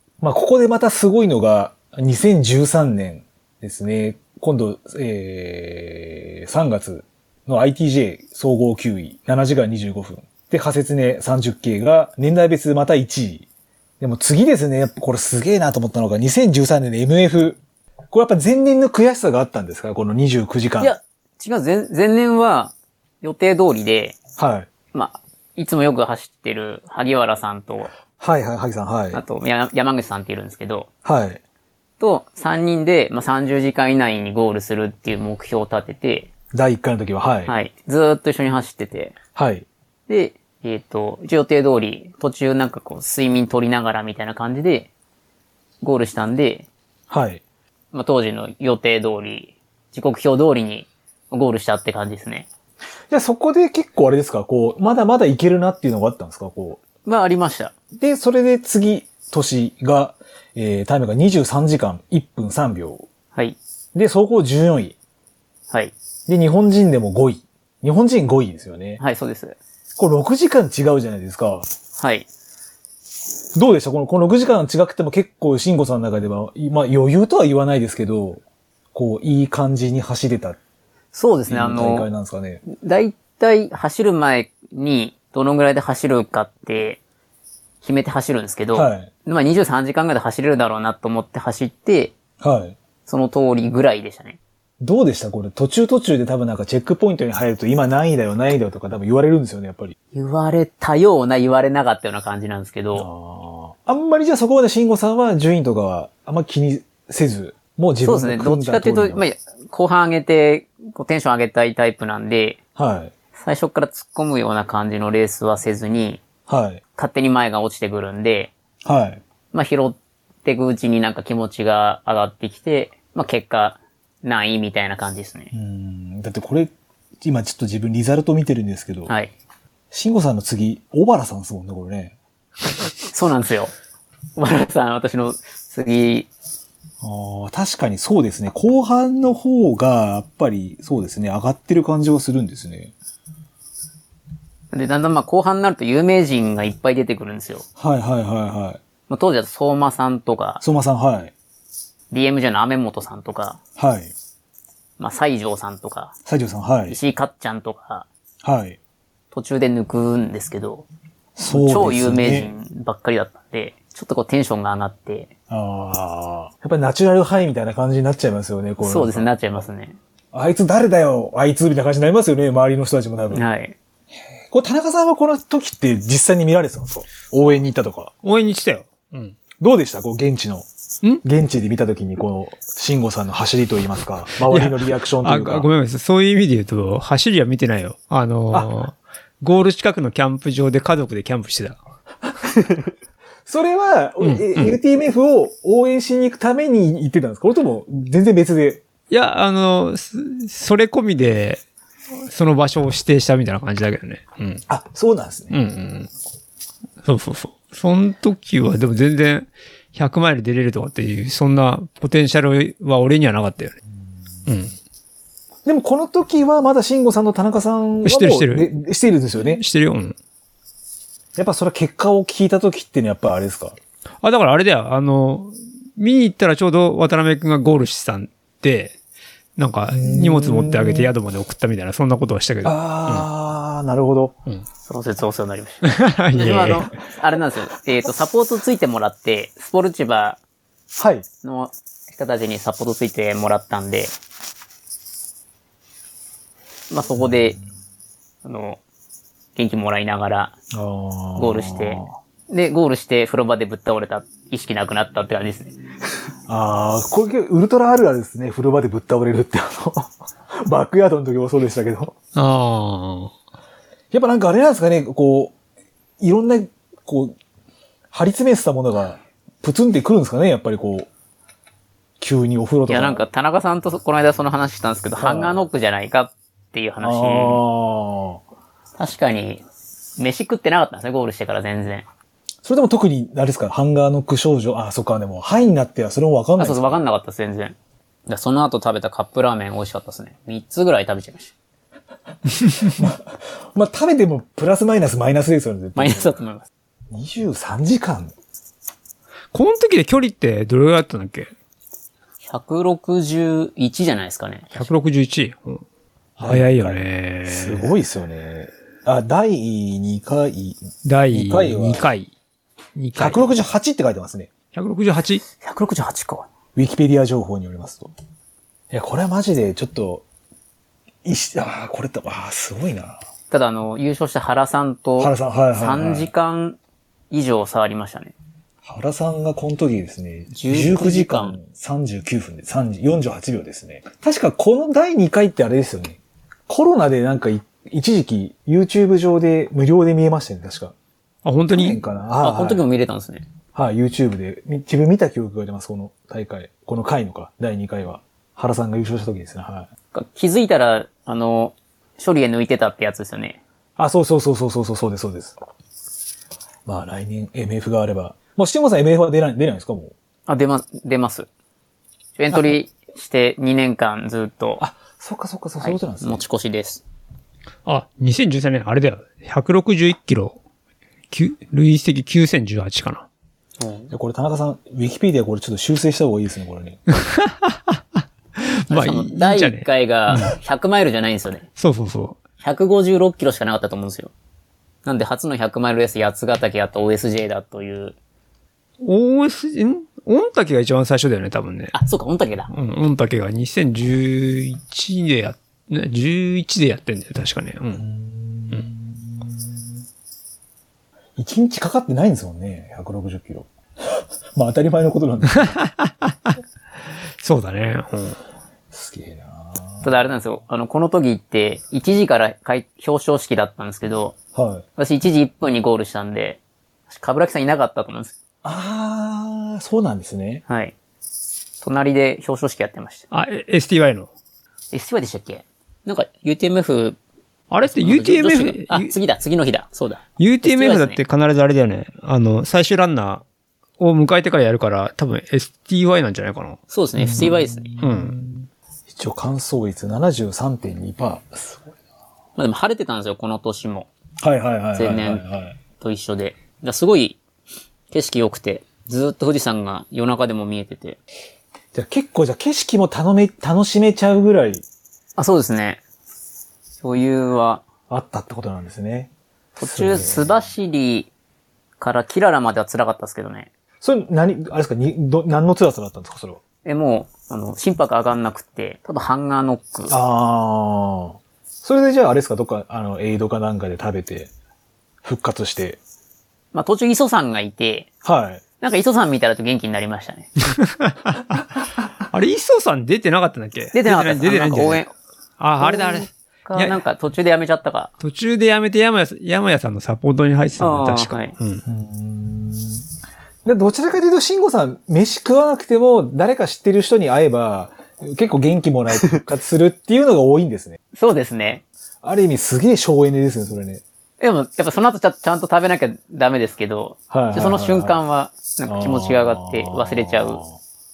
まあ、ここでまたすごいのが、2013年ですね。今度、えー、3月の ITJ 総合9位、7時間25分。で、仮説ね30系が年代別また1位。でも次ですね、やっぱこれすげえなと思ったのが、2013年の MF。これやっぱ前年の悔しさがあったんですかこの29時間。いや、違う、前、前年は予定通りで、はい。まあ、いつもよく走ってる萩原さんと、はいはい、萩さん、はいあ。と、や山口さんっているんですけど、はい。と、3人で、まあ、30時間以内にゴールするっていう目標を立てて、第1回の時は、はい。はい。ずーっと一緒に走ってて、はい。で、えっ、と、一応予定通り、途中なんかこう、睡眠取りながらみたいな感じで、ゴールしたんで、はい。まあ、当時の予定通り、時刻表通りにゴールしたって感じですね。じゃあそこで結構あれですか、こう、まだまだいけるなっていうのがあったんですか、こまあ、ありました。う。で、それで次、年が、えー、タイムが23時間1分3秒。はい。で、走行14位。はい。で、日本人でも5位。日本人5位ですよね。はい、そうです。これ6時間違うじゃないですか。はい。どうでしたこの、この6時間違くても結構、慎吾さんの中では、いまあ余裕とは言わないですけど、こう、いい感じに走れたってそうですいうね、あ大会の、なんですかね。だいたい走る前に、どのぐらいで走るかって、決めて走るんですけど、はい。まあ、23時間ぐらいで走れるだろうなと思って走って、はい。その通りぐらいでしたね。どうでしたこれ、途中途中で多分なんかチェックポイントに入ると、今何位だよ、何位だよとか多分言われるんですよね、やっぱり。言われたような、言われなかったような感じなんですけど、ああ。あんまりじゃあそこまで慎吾さんは順位とかはあんま気にせず、もう自そう分ですね、のど組っんちかだっていう通りと、のまあ、後半上げて、こうテンション上げたいタイプなんで、はい。最初から突っ込むような感じのレースはせずに、はい。勝手に前が落ちてくるんで、はい。まあ、拾っていくうちになんか気持ちが上がってきて、まあ、結果、何位みたいな感じですねう。ん。だってこれ、今ちょっと自分リザルト見てるんですけど、はい。慎吾さんの次、小原さんですもんね、これね。そうなんですよ。小原さん、私の次、ああ、確かにそうですね。後半の方が、やっぱり、そうですね、上がってる感じはするんですね。で、だんだんまあ後半になると有名人がいっぱい出てくるんですよ。はいはいはいはい。まあ、当時だと相馬さんとか、相馬さん、はい。 DM じゃの雨本さんとか、はい。まあ、西条さんとか、西条さん、はい。石井かっちゃんとか、はい。途中で抜くんですけど、そうですね。超有名人ばっかりだったんで、ちょっとこうテンションが上がって、ああ。やっぱりナチュラルハイみたいな感じになっちゃいますよね、こそうですね、ね。なっちゃいますね。あいつ誰だよあいつみたいな感じになりますよね、周りの人たちも多分。はい。これ田中さんはこの時って実際に見られてたんですか応援に行ったとか。応援に来たよ。うん。どうでしたこう、現地の。ん現地で見た時に、この、慎吾さんの走りといいますか、周りのリアクションとあ、いうか。ごめんなさい。そういう意味で言うと、走りは見てないよ。あのーゴール近くのキャンプ場で家族でキャンプしてた。それは、うんえ LTMF を応援しに行くために行ってたんですかこれとも、全然別で。いや、あの、すそれ込みで、その場所を指定したみたいな感じだけどね。うん。あ、そうなんですね。うんうんうん。そうそうそう。その時は、でも全然、100マイル出れるとかっていう、そんなポテンシャルは俺にはなかったよね。うでもこの時はまだ慎吾さんと田中さんはもう知ってる知ってるねしているんですよねん。。してるよ。うん。やっぱそれは結果を聞いた時ってのはやっぱあれですかあ、だからあれだよ。あの、見に行ったらちょうど渡辺くんがゴールしてたんで、なんか荷物持ってあげて宿まで送ったみたいな、そんなことはしたけど。ああ、なるほど。その説お世話になりました。いやいでもあやいのや、あれなんですよ。えっ、と、サポートついてもらって、スポルチバはい。の人たちにサポートついてもらったんで、まあそこで、あの、元気もらいながら、ゴゴールして、で、ゴールして風呂場でぶっ倒れた、意識なくなったって感じですね。ああ、これウルトラあるあるですね。風呂場でぶっ倒れるって、あの、 バックヤードの時もそうでしたけど。あやっぱなんかあれなんですかね、こう、いろんな、こう、張り詰めてたものが、プツンってくるんですかね、やっぱりこう、急にお風呂いとか。や、なんか田中さんとこの間その話したんですけど、ハンガーノックじゃないかっていうああ話。確かに、飯食ってなかったんですね、ゴールしてから全然。それでも特に、あれですか、ハンガーノック症状、あ、そっか、でも、範囲になってはそれもわかんなあ、いそでうすそう、わかんなかったです、全然。だからその後食べたカップラーメン美味しかったですね。3つぐらい食べちゃいました。まあ、食べてもプラスマイナスマイナスですよね。マイナスだと思います。 23時間この時で距離ってどれぐらいだったんだっけ161じゃないですかね。 ?161。うん早いよね。すごいですよね。あ、第2回、第二回は2回。2回。 168って書いてますね。 168? 168か。ウィキペディア情報によりますと。いや、これはマジでちょっと、いし、ああ、これって、ああ、すごいな。ただ、あの、優勝した原さんと、原さん、はいはい、はい。 3時間以上差ありましたね。原さんがこの時ですね、 19 19時時間間39分で3 48秒ですね。確かこの第2回ってあれですよね。コロナでなんかい一時期 YouTube 上で無料で見えましたよね、確か。あ、本当変にかな。あ、あこの時も見れたんですね。はい、YouTube で、み自分見た記憶があります、この大会。この回のか、第2回は。原さんが優勝した時ですね、はい。気づいたら、あの、処理へ抜いてたってやつですよね。あ、そうそうそうそうそうそうそうです、そうです。まあ来年 MF があれば。もう、シテモさん MF は出ない、出ないんですかもう。あ、出ます、出ます。エントリーして2年間ずっと、あ、そっかそっか、そう、はそういいうことなんですね持ち越しです。あ、2013年、あれだよ。161キロ。きゅ累積9018かな。いやこれ田中さん、ウィキペディアこれちょっと修正した方がいいですね、これ ね。まそあ、いいいいのんじゃ第ね1回が100マイルじゃないんですよね。そうそうそう。 156キロしかなかったと思うんですよ。なんで初の100マイルレース八ヶ岳だと OSJ だという。 OS、ん御嶽が一番最初だよね、多分ね。あ、そうか、御嶽だ。うん、御嶽が2011でや、ね11でやってんだよ、確かね。うん。 1日かかってないんですもんね、160キロ。 まあ当たり前のことなんですけど。そうだね。うん。すげえなただあれなんですよ。あの、この時って1時から開表彰式だったんですけど、はい。私1時1分にゴールしたんで、かぶらきさんいなかったと思うんです。あー、そうなんですね。はい。隣で表彰式やってました。あ、え STY の。え、スティワでしたっけなんか UTMF、あれって女子 UTMF、があ、次だ、次の日だ。そうだ。 UTMF だって必ずあれだよね。あの、最終ランナーを迎えてからやるから、多分 STY なんじゃないかな。そうですね、スティワですね。うん。一応乾燥率73.2%。すごいまあでも晴れてたんですよ、この年も。はいはいはいはいはい、前はい。と一緒で。だからすごい景色良くて、ずーっと富士山が夜中でも見えてて。じゃあ結構じゃあ景色も頼め、楽しめちゃうぐらいあ、そうですね。余裕は、あったってことなんですね。途中、須走からキララまでは辛かったですけどね。それ何、あれですかにど何の辛さだったんですかそれは。え、もう、あの、心拍上がんなくて、多分ハンガーノック。ああ。それでじゃああれですかどっか、あの、エイドかなんかで食べて、復活して。まあ途中、磯さんがいて、はい。なんか磯さん見たらと元気になりましたね。あれ、磯さん出てなかったんだっけ出てなかった出てないあの出てないんじゃないなんかあ、あれだ、あれ。いか、やなんか途中でやめちゃったか。途中でやめて山屋さん、山屋さんのサポートに入ってたんあーだ、確か。はいうん。でどちらかというと、慎吾さん、飯食わなくても、誰か知ってる人に会えば、結構元気もらえて復活するっていうのが多い んですね。そうですね。ある意味すげえ省エネですね、それね。でも、やっぱその後ちゃちゃんと食べなきゃダメですけど、はいはいはいはいその瞬間は、なんか気持ちが上がって忘れちゃあーう。